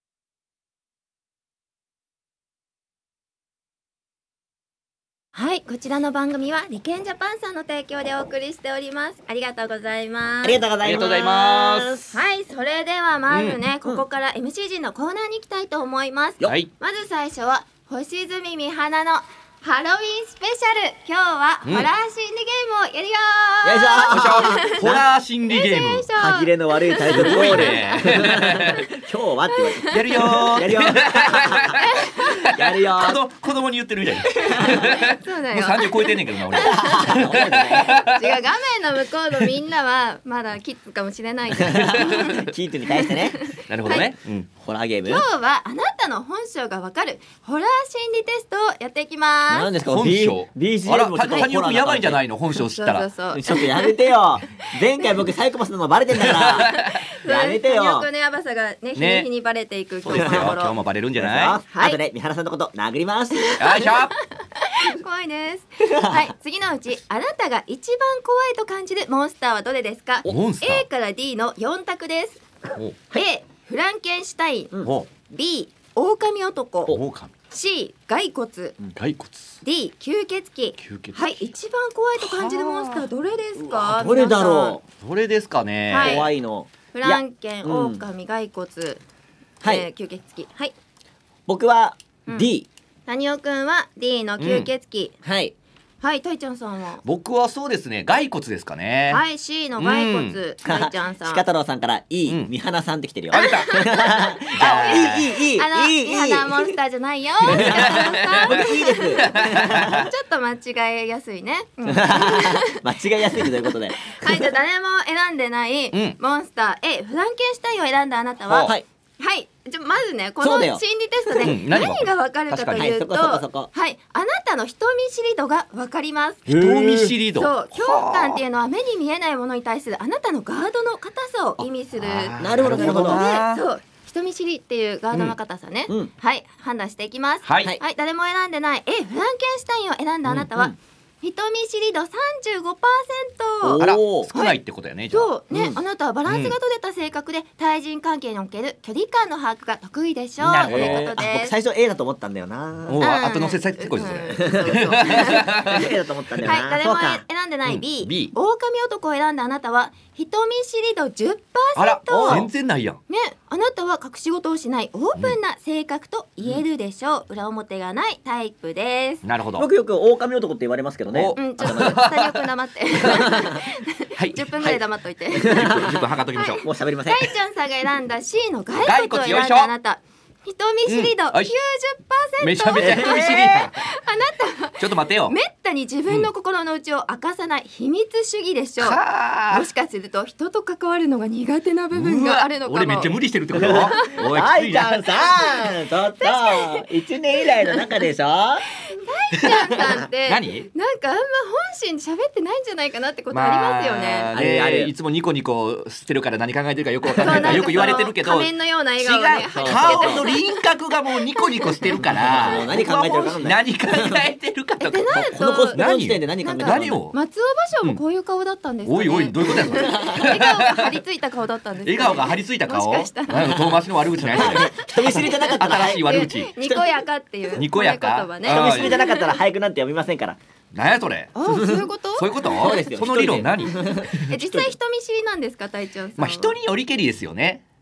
はいこちらの番組はリケンジャパンさんの提供でお送りしております。ありがとうございます。ありがとうございます。はいそれではまずね、うんここから MC 陣のコーナーに行きたいと思います、はい。まず最初は星住美花のハロウィンスペシャル。今日はホラー心理ゲームをやるよー。よいしょよいしょホラー心理ゲーム。歯切れの悪いタイトル。すごいね。今日はって言われて。やるよー。やるよ やるよ。子供に言ってるみたいそうだよ。30超えてんねんけどな俺。違う画面の向こうのみんなはまだキッズかもしれないから。キートに対してね。なるほどね、うんホラーゲーム？今日はあなたの本性がわかるホラー心理テストをやっていきます。何ですか？本性？B- BGM あらもちょっとた谷岡やばいんじゃないの？の本性知ったら。そうそうちょっとやめてよ。前回僕サイコパスなのバレてんだから。やめてよ。谷岡のヤバさがね日に日にバレていく今日今日もバレるんじゃない？はい。後で三原さんのこと殴ります。よいしょ。怖いです。はい。次のうちあなたが一番怖いと感じるモンスターはどれですか？モンスター？A から D の4択です。お。A フランケンシュタインうん。お B 狼男オオカミ C 骸骨骸骨。D 吸血鬼。吸血鬼。はい一番怖いと感じるモンスターどれですか？どれだろどれですかね、はい。う怖いの。フランケン狼骸骨はい。えー吸血鬼。はい。僕はうん。D 谷尾くんは D の吸血鬼。はいはいたいちゃんさんは？僕はそうですね骸骨ですかね。はい C の骸骨たいちゃんさん。鹿太郎さんからいいうん。三花さんって来てるよ。あ出た。じゃあ。いいいいいい。あのいい。いいリハナモンスターじゃないよ。鹿太郎さん僕いいです。ちょっと間違えやすいね、うん。間違いやすいということで。はいじゃあ誰も選んでないうん。モンスター A フランケンシュタインを選んだあなたは？はい。はいじゃあまずねこの心理テストでうん何何がわかるかというとはいそこそこそこ。はいあなたの人見知り度がわかります。人見知り度？そう恐怖感っていうのは目に見えないものに対するあなたのガードの硬さを意味するなるほどなるほどな。でそう人見知りっていうガードの硬さね、うん。うん。はい判断していきます。はい、はいはい誰も選んでない A フランケンシュタインを選んだあなたは、うんうん人見知り度35%おあらおー少ないってことやね、そうね、うん。あなたはバランスが取れた性格で、対人関係における距離感の把握が得意でしょう。なるほど。僕最初 A だと思ったんだよな。おうん。後乗せさせてこいそれ、うんそうそうはい、A だと思ったんだよな。誰も選んでない B、うん。B 狼男を選んだあなたは人見知り度10%あらお全然ないやん。ね、あなたは隠し事をしないオープンな性格と言えるでしょう、裏表がないタイプです。なるほど。僕よく狼男って言われますけどね。おうん、ちょっと谷尾くん黙って。はい。10分ぐらい黙っといて。10分測っときましょう、もう喋りません大ちゃんさんが選んだ C の骸骸骨を選んだあなた人見知り度90%、うんめちゃめちゃ人見知りやんちょっと待ってよ。めったに自分の心の内を明かさない秘密主義でしょう、はあ。もしかすると人と関わるのが苦手な部分があるのかも。俺めっちゃ無理してるってこと？おいきついな大ちゃんさん。ちょっと一年以来の中でしょ？大ちゃんさんって 何？なんかあんま本心で喋ってないんじゃないかなってことありますよね、まああるあるねいつもニコニコしてるから何考えてるかよくわかんない。からよく言われてるけど仮面のような違笑顔で顔の輪郭がもうニコニコしてるから 何考えてるかわかんない。何考えてるかと。かこのコスプレの時点で何考えてるか。何を？松尾芭蕉もこういう顔だったんですかね、おいおいどういうことやそれ。笑顔が張り付いた顔だったんですかね、笑顔が張り付いた顔？もしかしたら。なんか遠回しの悪口ない？人見知りじゃなかったら。新しい悪口にこやかっていうにこやか？人見知りじゃなかったら俳句なんて読みませんから。何やそれ？あ そういうこと？そういうこと？そうですよ。その理論何？え実際人見知りなんですか隊長さんは？まあ人によりけりですよね